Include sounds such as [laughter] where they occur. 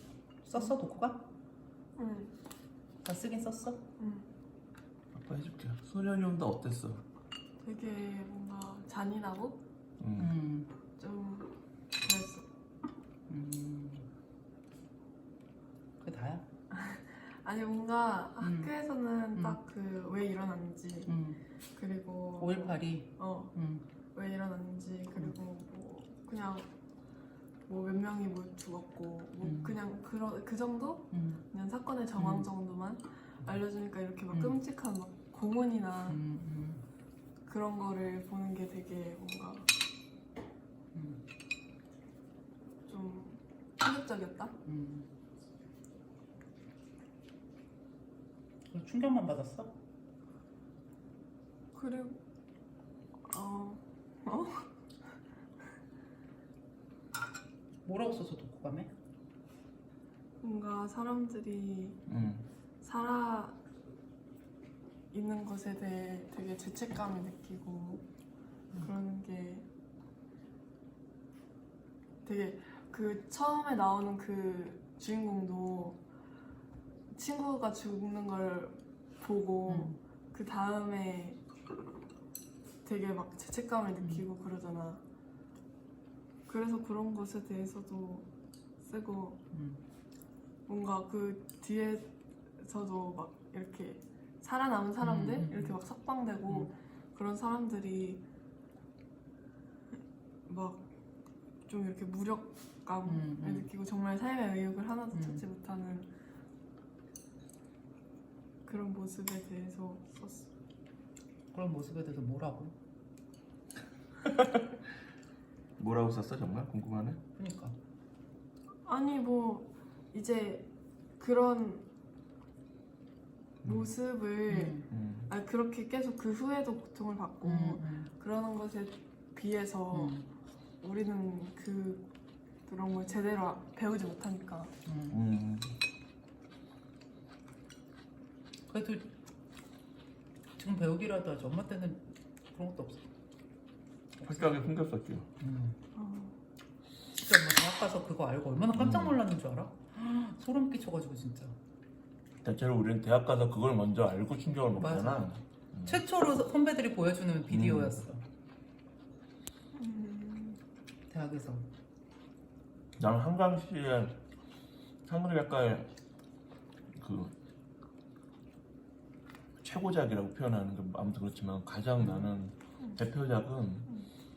썼어 도쿠가? 응. 다 쓰긴 썼어? 응. 아빠 해줄게. 소년이 온다 어땠어? 되게 뭔가 잔인하고 음. 음. 좀 그랬어. 음. 그게 다야? [laughs] 아니 뭔가 음. 학교에서는 음. 딱 그 왜 일어났는지 음. 그리고 5.18이 어 음. 왜 일어났는지 그리고 뭐 그냥 뭐 몇 명이 뭐 죽었고 뭐 음. 그냥 그런 그 정도 음. 그냥 사건의 정황 음. 정도만 알려주니까 이렇게 막 음. 끔찍한 막 고문이나 음. 음. 그런 거를 보는 게 되게 뭔가 음. 좀 충격적이었다. 음. 그리고 충격만 받았어? 그리고 어 뭐라고 써서 도쿠가메? 뭔가 사람들이 음. 살아 있는 것에 대해 되게 죄책감을 느끼고 그러는 게 되게 그 처음에 나오는 그 주인공도 친구가 죽는 걸 보고 음. 그 다음에 되게 막 죄책감을 느끼고 그러잖아. 그래서 그런 것에 대해서도 쓰고 음. 뭔가 그 뒤에서도 막 이렇게 살아남은 사람들 음, 음, 이렇게 음. 막 석방되고 그런 사람들이 막 좀 이렇게 무력감을 음, 음. 느끼고 정말 삶의 의욕을 하나도 음. 찾지 못하는 그런 모습에 대해서 썼어. 그런 모습에 대해서 뭐라고? [laughs] 뭐라고 썼어 정말 궁금하네. 그러니까 아니 뭐 이제 그런 모습을 음. 음. 아 그렇게 계속 그 후에도 고통을 받고 음. 음. 그러는 것에 비해서 음. 우리는 그 그런 걸 제대로 배우지 못하니까 음. 음. 그래도 지금 배우기라도 하지 엄마 때는 그런 것도 없어 확실하게 숨겼었지. 음. 어, 진짜 엄마 대학 가서 그거 알고 얼마나 깜짝 음. 놀랐는 줄 알아? 소름 끼쳐가지고 진짜 대체로 우리는 대학 가서 그걸 먼저 알고 충격을 먹잖아. 맞아. 최초로 선배들이 보여주는 비디오였어 음, 대학에서 나는 한강시의 한강 작가의 그 최고작이라고 표현하는 게 아무튼 그렇지만 가장 나는 대표작은